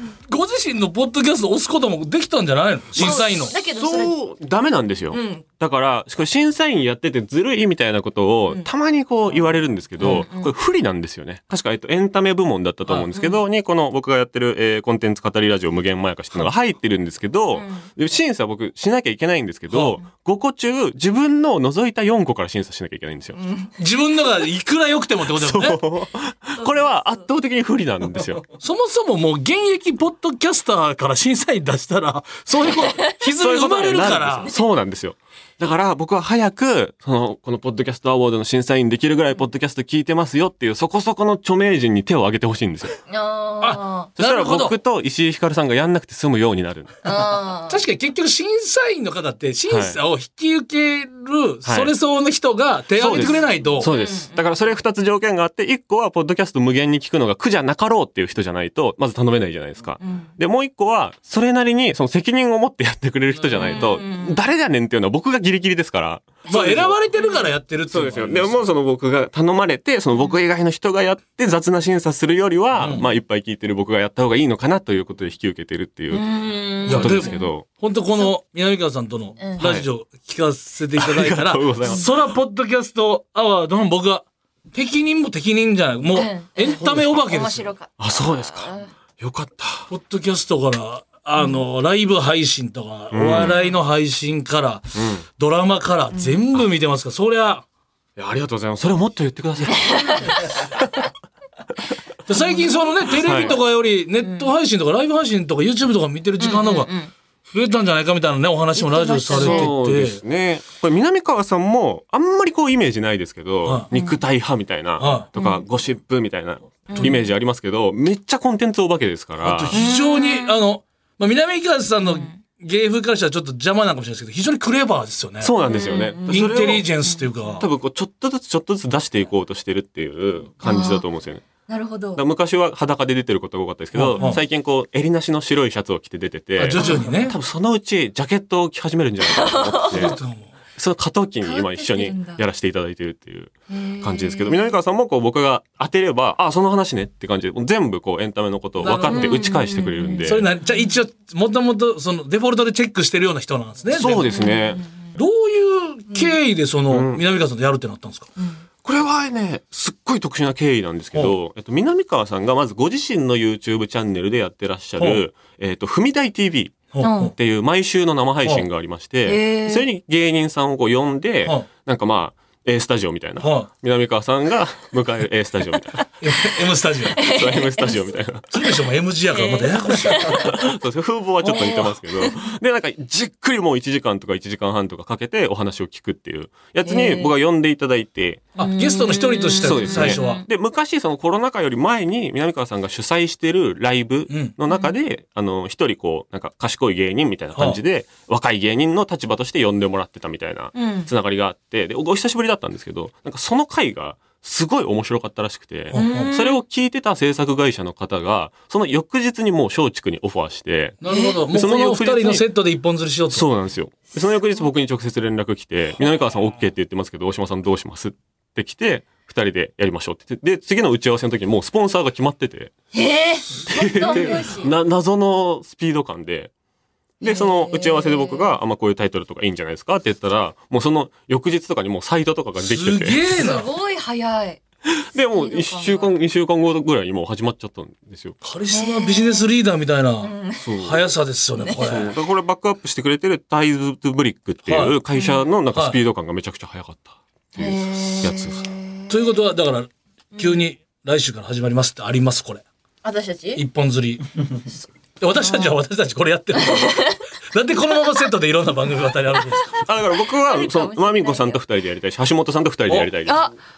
ご自身のポッドキャスト押すこともできたんじゃないの審査員の。だけどそれ、そう、ダメなんですよ。うんだから、これ審査員やっててずるいみたいなことを、たまにこう言われるんですけど、うんうんこれ不利なんですよね。確か、えっと、エンタメ部門だったと思うんですけど、に、この僕がやってる、えーコンテンツ語りラジオ無限まやかしっていうのが入ってるんですけど、で審査僕しなきゃいけないんですけど、5個中、自分のを除いた4個から審査しなきゃいけないんですよ。 自分のがいくら良くてもってことだそよね。う。これは圧倒的に不利なんですよ。そもそももう現役ポッドキャスターから審査員出したら、そういうこと、そ歪み生ういうことまれにるなかんらですよ。そうなんですよ。だから僕は早く、その、このポッドキャストアワードの審査員できるぐらいポッドキャスト聞いてますよっていうそこそこの著名人に手を挙げてほしいんですよ。あそしたなるらほど僕と石井ひかるさんがやんなくて済むようになる。ーあー。確かに結局審査員の方って審査を引き受ける、それ相応の人が手を挙げてくれないと、そうです。だからそれ二つ条件があって、一個はポッドキャスト無限に聞くのが苦じゃなかろうっていう人じゃないと、まず頼めないじゃないですか。うんで、もう一個は、それなりにその責任を持ってやってくれる人じゃないとうん、誰だねんっていうのは僕がギリギリですから。まあ選ばれてるからやってるっていそうのではすよ。でも、その僕が頼まれて、その僕以外の人がやって雑な審査するよりは、うんまあいっぱい聞いてる僕がやった方がいいのかなということで引き受けてるっていううーんいやことですけど。本当この南川さんとのうんラジオ聞かせていただいたら、ありがとうございますそらポッドキャストアワードの僕は、適任も適任じゃない。もう、うんエンタメお化けで面す白よ。かっあ、そうですた。か。よかった。ポッドキャストから、あの、ライブ配信とか、うんお笑いの配信から、うん。いドラマから、全部見てますから、そりゃ、や、ありがとうございます。それをもっと言ってください。で 最近そのね、テレビとかより、ネット配信とか、ライブ配信とか、YouTube とか見てる時間の方がうんうんうん増えたんじゃないかみたいなね、お話もラジオされてて。そうですね。これ南川さんも、あんまりこうイメージないですけはど、肉体派みたはいな、とか、ゴシップみたいなイメージありますけど、めっちゃコンテンツお化けですから。あと非常に、あの、まあ、南川さんの芸風からしたらちょっと邪魔なのかもしれないですけど、非常にクレバーですよね。そうなんですよね。インテリェンジェンスというか多。分こうちょっとずつちょっとずつ出していこうとしてるっていう感じだと思うんですよね。なるほどだから。昔は裸で出てることが多かったですけうんうんど、最近こう襟なしの白いシャツを着て出てあて、徐々にね多分そのうちジャケットを着始めるんじゃないかな と思って、その過渡期に今一緒にやらせていただいてるっていう感じですけど、南川さんもこう僕が当てれば、あ、その話ねって感じで、もう全部こうエンタメのことを分かって打ち返してくれるんで。それな、じゃあ一応、もともと、その、デフォルトでチェックしてるような人なんですね。そうですね。どういう経緯で、その、ん南川さんとやるってなったんですか、これはね、すっごい特殊な経緯なんですけど、えっと、南川さんがまずご自身の YouTube チャンネルでやってらっしゃほうる、えっと、踏み台 TV ほうほうっていう毎週の生配信がありましほうへて、ーそれに芸人さんをこう呼んでほう、なんかまあ、A スタジオみたいなほう。南川さんが迎える A スタジオみたいな。 M スタジオ。そう M スタジオみたいな。それでしょ、もう M 字やから、またややこしい。そうです風貌はちょっと似てますけど。で、なんか、じっくりもう1時間とか1時間半とかかけてお話を聞くっていうやつに僕が呼んでいただいて、あ、ゲストの一人として、そうですね最初は。で、昔、そのコロナ禍より前に、南川さんが主催してるライブの中で、あの、一人こう、なんか賢い芸人みたいな感じで、若い芸人の立場として呼んでもらってたみたいなうん、つながりがあって、で、おお久しぶりだったんですけど、なんかその回が、すごい面白かったらしくてうん、それを聞いてた制作会社の方が、その翌日にもう松竹にオファーして、なるほど。もうそこのの二翌日に人のセットで一本釣りしようと。そうなんですよ。でその翌日僕に直接連絡来て、南川さん OK って言ってますけど、大島さんどうしますって来て、二人でやりましょうって言って。で、次の打ち合わせの時にもうスポンサーが決まってて、へえー、どんどん拍子な謎のスピード感で、で、その打ち合わせで僕が、あ、まあこういうタイトルとかいいんじゃないですかって言ったら、もうその翌日とかにもうサイトとかができてすて、げえすな。ごい早い。で、もうスピード感が一週間、二週間後ぐらいにもう始まっちゃったんですよ。カリスマビジネスリーダーみたいなそう速さですよね、これ。そうだからこれバックアップしてくれてるタイズ・トゥ・ブリックっていう会社のなんかスピード感がめちゃくちゃ速かったっていうやつです。ということは、だから、急に来週から始まりますってあります、これ。私たち一本釣 り。で私たちは私たちこれやってるの。 なんでこのままセットでいろんな番組が当たりあるんですかあだから僕はあるかもしれそなのいマミコさんと二人でやりたいし橋本さんと二人でやりたいです。あ、